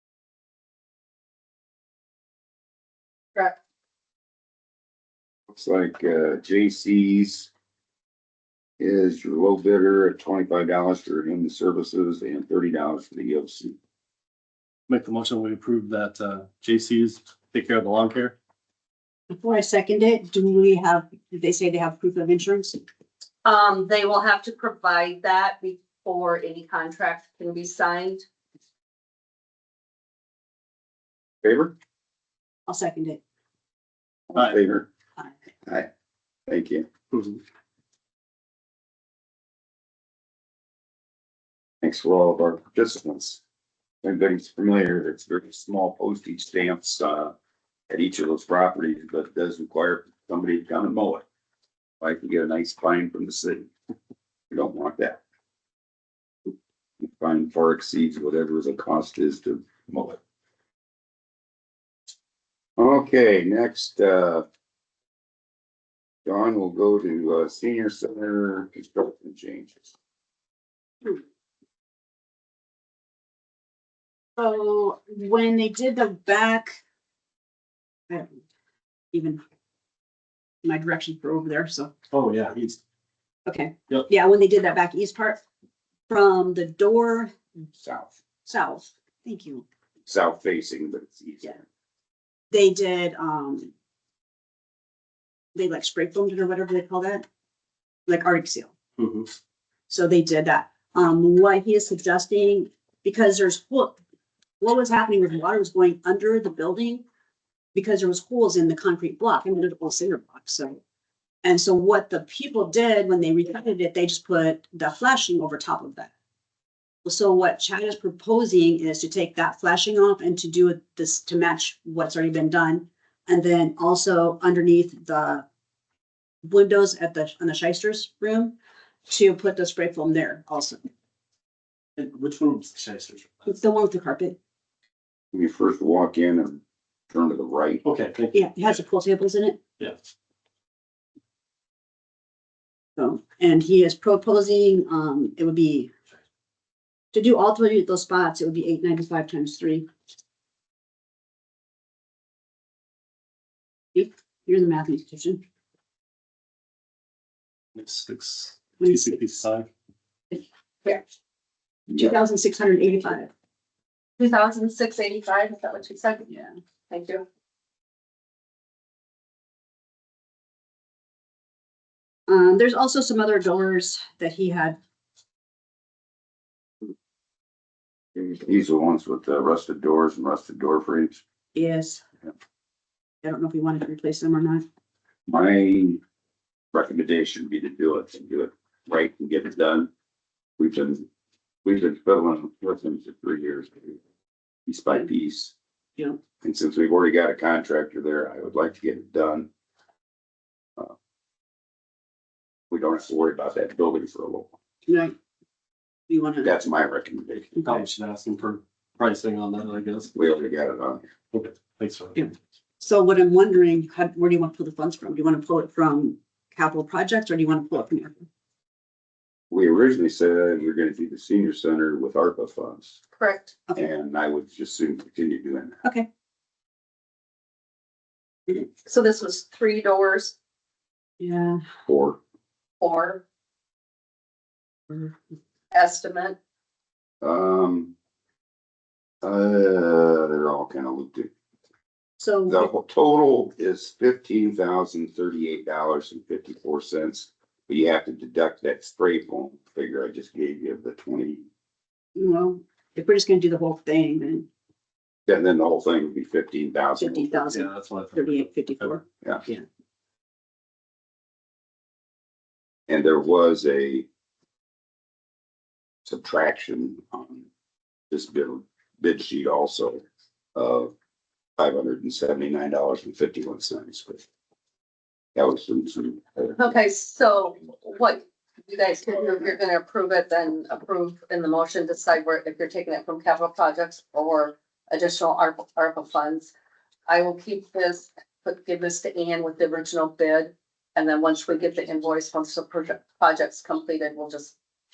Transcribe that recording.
Looks like uh, J.C.'s is your low bidder at twenty-five dollars for human services and thirty dollars for the E EOC. Make the motion, we approve that uh, J.C.'s take care of the lawn care. Before I second it, do we have, did they say they have proof of insurance? Um, they will have to provide that before any contract can be signed. Favor? I'll second it. All in Favor? Aye. Aye. Thank you. Thanks for all of our participants. Everybody's familiar, it's very small postage stamps uh, at each of those properties, but it does require somebody to come and mow it. I can get a nice fine from the city. We don't want that. The Fine far exceeds whatever the cost is to mow it. Okay, next, uh, Dawn will go to uh, senior center construction changes. So when they did the back. I don't Even. My directions were over there, so, Oh, yeah, he's, okay. Yep. Yeah, when they did that back east part, from the door South, south, thank you, south facing, but it's easier. they did, um. They like spray foamed it or whatever they call that, like Arctic seal. Mhm. So they did that. Um, what he is suggesting, because there's what, what was happening was water was going under the building because there was holes in the concrete block, and it was cinder block, so. And so what the people did when they recovered it, they just put the flashing over top of that. So what Chad is proposing is to take that flashing off and to do it this, to match what's already been done. And then also underneath the windows at the, on the Shysters room, to put the spray foam there also. And which one was the Shysters? It's the one with the carpet. When you first walk in and turn to the right, Okay, thank you. Yeah, it has the pool tables in it. Yeah. So, and he is proposing, um, it would be to do all three of those spots, it would be eight ninety-five times three. You're the mathematician. Six, two Two sixty-five. thousand six hundred eighty-five. Two thousand six eighty-five, is that what you said? Yeah. Thank you. Um, there's also some other doors that he had. these are the ones with the rusted doors and rusted door frames. Yes. I don't know if we wanted to replace them or not. My recommendation would be to do it and do it right and get it done. We've been, we've been fiddling with them for three years, piece by piece. Yeah. And since we've already got a contractor there, I would like to get it done. Uh, We don't have to worry about that building for a little. while. Right. You wanna? That's my recommendation. Probably should ask him for pricing on that, I guess. We already got it on. Okay, thanks for. Yeah. So what I'm wondering, how, where do you want to pull the funds from? Do you want to pull it from capital projects or do you want to pull it from? here? We originally said we were gonna do the senior center with ARPA funds, Correct. Okay, and I would just soon continue doing that. okay, So this was three doors yeah. Or, or or- estimate. um, uh, they're all kind of looped in. The So, whole total is fifteen thousand thirty-eight dollars and fifty-four cents, but you have to deduct that spray foam figure I just gave you of the twenty, well, if we're just gonna do the whole thing, then and then the whole thing would be fifteen thousand. fifty Yeah, thousand, that's what I thought. thirty-eight, fifty-four. And there was a subtraction on this bid, bid sheet also of five hundred and seventy-nine dollars and fifty-one cents. That was some, some. Okay, so what you guys, can do, if you're gonna approve it, then approve in the motion, decide where, if you're taking it from capital projects or additional ARPA, ARPA funds. I will keep this, but give this to Ann with the original bid. And then once we get the invoice, once the project, project's completed, we'll just